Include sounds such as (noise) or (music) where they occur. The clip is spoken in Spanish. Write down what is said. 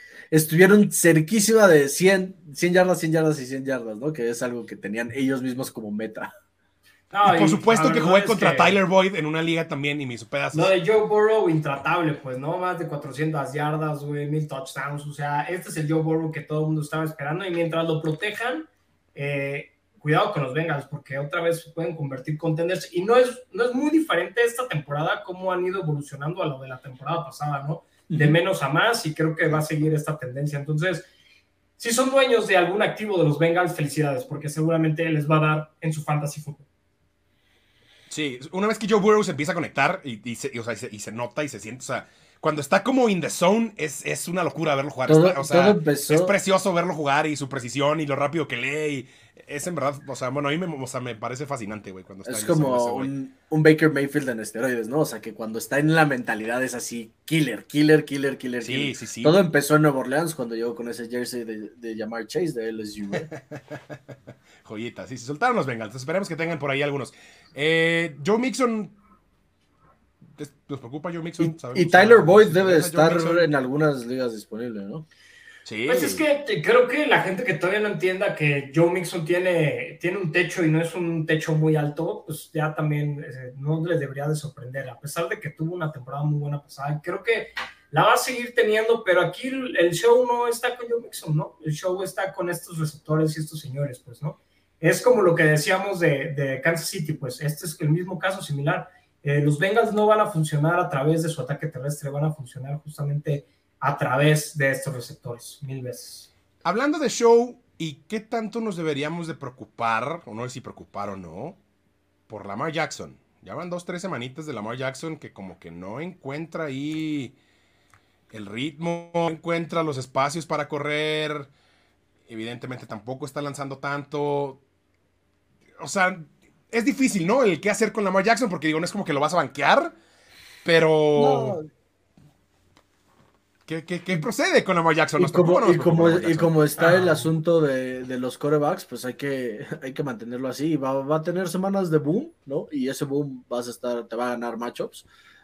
Estuvieron cerquísima de 100, 100 yardas, 100 yardas y 100 yardas, ¿no? Que es algo que tenían ellos mismos como meta. No, y por y supuesto que jugué contra que Tyler Boyd en una liga también y me hizo pedazos. Lo de Joe Burrow, intratable, pues, ¿no? Más de 400 yardas, güey, mil touchdowns. O sea, este es el Joe Burrow que todo el mundo estaba esperando. Y mientras lo protejan, eh, cuidado con los Bengals, porque otra vez se pueden convertir contenders. Y no es, no es muy diferente esta temporada, cómo han ido evolucionando a lo de la temporada pasada, ¿no? De menos a más, y creo que va a seguir esta tendencia. Entonces, si son dueños de algún activo de los Bengals, felicidades, porque seguramente les va a dar en su fantasy fútbol. Sí, una vez que Joe Burrow se empieza a conectar y, y se, y, o sea, y se- y se nota y se siente, o sea, cuando está como in the zone es, es una locura verlo jugar. Todo, Está- o sea, todo empezó. es precioso verlo jugar y su precisión y lo rápido que lee y es en verdad, o sea, bueno, a mí me, o sea, me parece fascinante, güey, cuando está Es ese como un, un Baker Mayfield en esteroides, ¿no? O sea, que cuando está en la mentalidad es así, killer, killer, killer, killer, Sí, killer. sí, sí. Todo empezó en Nueva Orleans cuando llegó con ese jersey de, de Jamar Chase de LSU. güey. (laughs) Joyita, sí, se soltaron los Bengals. Esperemos que tengan por ahí algunos. Eh, Joe Mixon. ¿les- ¿Nos preocupa Joe Mixon? Y, ¿Sabemos y Tyler Boyd debe estar Mixon? en algunas ligas disponible, ¿no? Pues es que creo que la gente que todavía no entienda que Joe Mixon tiene, tiene un techo y no es un techo muy alto, pues ya también eh, no les debería de sorprender, a pesar de que tuvo una temporada muy buena pasada. Creo que la va a seguir teniendo, pero aquí el, el show no está con Joe Mixon, ¿no? El show está con estos receptores y estos señores, pues, ¿no? Es como lo que decíamos de, de Kansas City, pues este es el mismo caso similar. Eh, los Bengals no van a funcionar a través de su ataque terrestre, van a funcionar justamente a través de estos receptores, mil veces. Hablando de show, ¿y qué tanto nos deberíamos de preocupar, o no sé si preocupar o no, por Lamar Jackson? Ya van dos, tres semanitas de Lamar Jackson que como que no encuentra ahí el ritmo, no encuentra los espacios para correr. Evidentemente tampoco está lanzando tanto. O sea, es difícil, ¿no? El qué hacer con Lamar Jackson, porque digo, no es como que lo vas a banquear, pero... ¿Qué, procede con Lamar Jackson? Y como, está el ah. asunto de, los corebacks, pues hay que, hay que mantenerlo así. Va, va, a tener semanas de boom, ¿no? Y ese boom vas a estar, te va a ganar matchups.